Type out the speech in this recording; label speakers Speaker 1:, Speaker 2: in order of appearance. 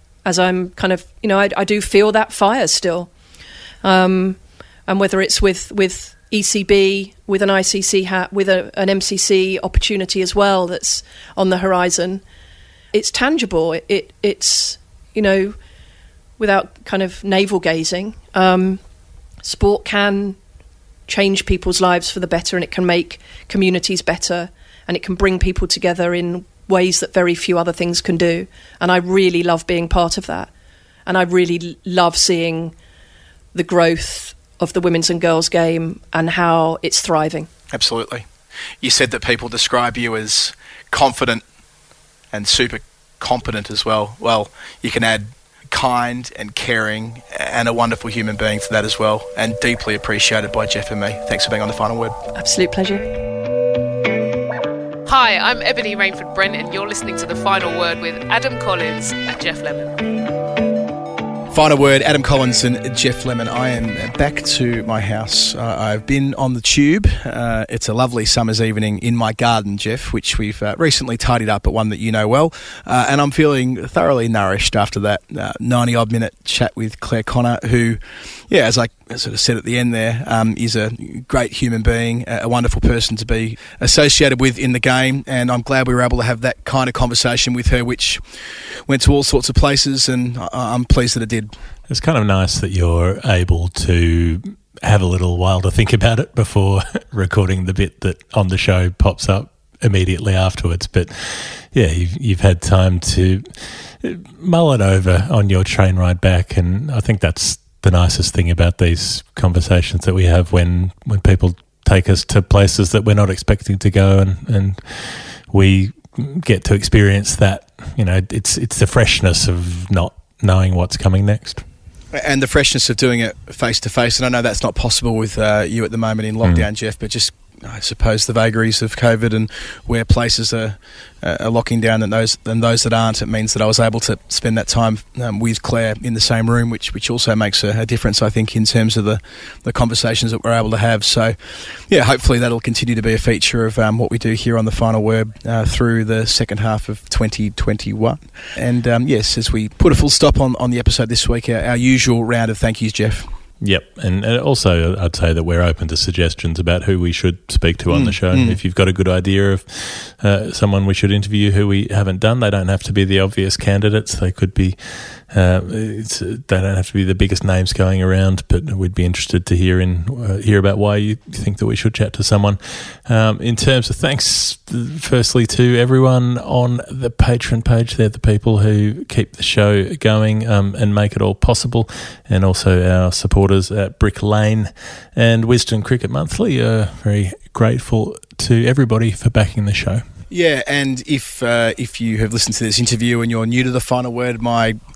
Speaker 1: as I'm kind of, you know, I, I do feel that fire still, um, and whether it's with with ECB, with an ICC hat, with a, an MCC opportunity as well that's on the horizon, it's tangible. It, it it's you know, without kind of navel gazing, um, sport can change people's lives for the better and it can make communities better and it can bring people together in ways that very few other things can do. And I really love being part of that. And I really love seeing the growth of the women's and girls game and how it's thriving.
Speaker 2: Absolutely. You said that people describe you as confident and super competent as well. Well, you can add kind and caring and a wonderful human being to that as well, and deeply appreciated by Geoff and me. Thanks for being on the final word.
Speaker 1: Absolute pleasure.
Speaker 3: Hi, I'm Ebony Rainford Brent, and you're listening to The Final Word with Adam Collins and Geoff Lemon.
Speaker 2: Final word, Adam Collins and Geoff Lemon. I am back to my house. Uh, I've been on the tube. Uh, it's a lovely summer's evening in my garden, Geoff, which we've uh, recently tidied up, but one that you know well. Uh, and I'm feeling thoroughly nourished after that 90 odd minute chat with Clare Connor, who, yeah, as I sort of said at the end there, um, is a great human being, a wonderful person to be associated with in the game. And I'm glad we were able to have that kind of conversation with her, which went to all sorts of places. And I'm pleased that it did.
Speaker 4: It's kind of nice that you're able to have a little while to think about it before recording the bit that on the show pops up immediately afterwards. But yeah, you've, you've had time to mull it over on your train ride back, and I think that's the nicest thing about these conversations that we have when when people take us to places that we're not expecting to go, and and we get to experience that. You know, it's it's the freshness of not knowing what's coming next.
Speaker 2: And the freshness of doing it face to face. And I know that's not possible with uh, you at the moment in lockdown, mm. Geoff, but just I suppose the vagaries of COVID and where places are, uh, are locking down than those than those that aren't. It means that I was able to spend that time um, with Clare in the same room, which which also makes a, a, difference, I think, in terms of the, the conversations that we're able to have. So, yeah, hopefully that'll continue to be a feature of um, what we do here on the Final Word uh, through the second half of 2021. And um, yes, as we put a full stop on, on the episode this week, our, our usual round of thank yous, Geoff.
Speaker 4: Yep, and also I'd say that we're open to suggestions about who we should speak to on mm, the show. Mm. If you've got a good idea of uh, someone we should interview who we haven't done, they don't have to be the obvious candidates. They could be uh, they don't have to be the biggest names going around, but we'd be interested to hear in uh, hear about why you think that we should chat to someone. Um, in terms of thanks, firstly to everyone on the Patreon page, they're the people who keep the show going um, and make it all possible, and also our supporters at Brick Lane and Wisden Cricket Monthly. are very grateful to everybody for backing the show.
Speaker 2: Yeah, and if uh, if you have listened to this interview and you're new to the final word, my